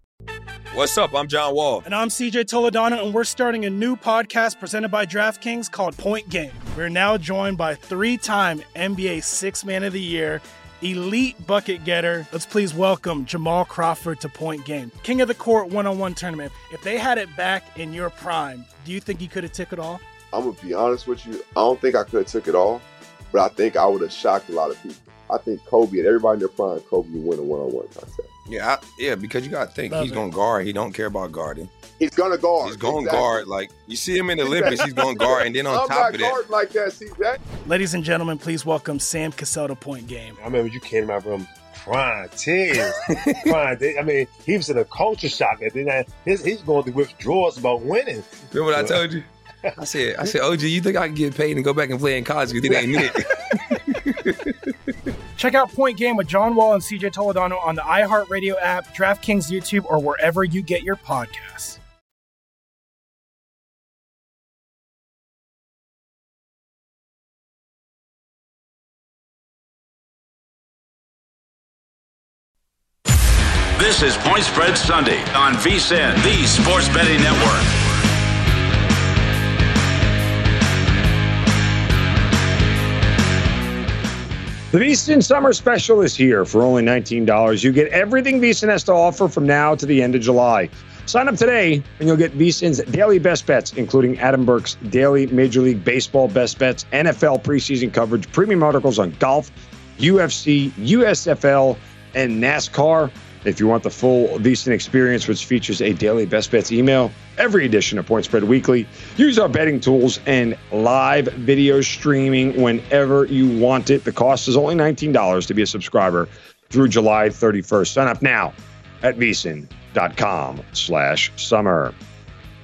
What's up? I'm John Wall. And I'm CJ Toledano, and we're starting a new podcast presented by DraftKings called Point Game. We're now joined by three time NBA Six Man of the Year, elite bucket getter. Let's please welcome Jamal Crawford to Point Game. King of the Court one on one tournament. If they had it back in your prime, do you think you could have took it all? I'm going to be honest with you. I don't think I could have took it all, but I think I would have shocked a lot of people. I think Kobe and everybody in their prime, Kobe would win a one on one contest. Yeah, I, yeah, because you got to think Love he's going to guard. He don't care about guarding. He's going to guard. He's going to exactly. guard. Like you see him in the Olympics, he's going to guard, and then on I'm top of that, like that. See that? Ladies and gentlemen, please welcome Sam Cassell to Point Game. I remember you came to my room crying, tears, crying. I mean, he was in a culture shock, and then uh, his, he's going through withdrawals about winning. Remember what I told you? I said, I said, OG, you think I can get paid and go back and play in college? Because it ain't it. Check out Point Game with John Wall and CJ Toledano on the iHeartRadio app, DraftKings YouTube, or wherever you get your podcasts. This is Point Spread Sunday on VSIN, the Sports Betting Network. The VSIN Summer Special is here for only $19. You get everything VSIN has to offer from now to the end of July. Sign up today and you'll get VSIN's daily best bets, including Adam Burke's daily Major League Baseball best bets, NFL preseason coverage, premium articles on golf, UFC, USFL, and NASCAR. If you want the full VSIN experience, which features a daily best bets email, every edition of Point Spread Weekly, use our betting tools and live video streaming whenever you want it. The cost is only $19 to be a subscriber through July 31st. Sign up now at vsin.com slash summer.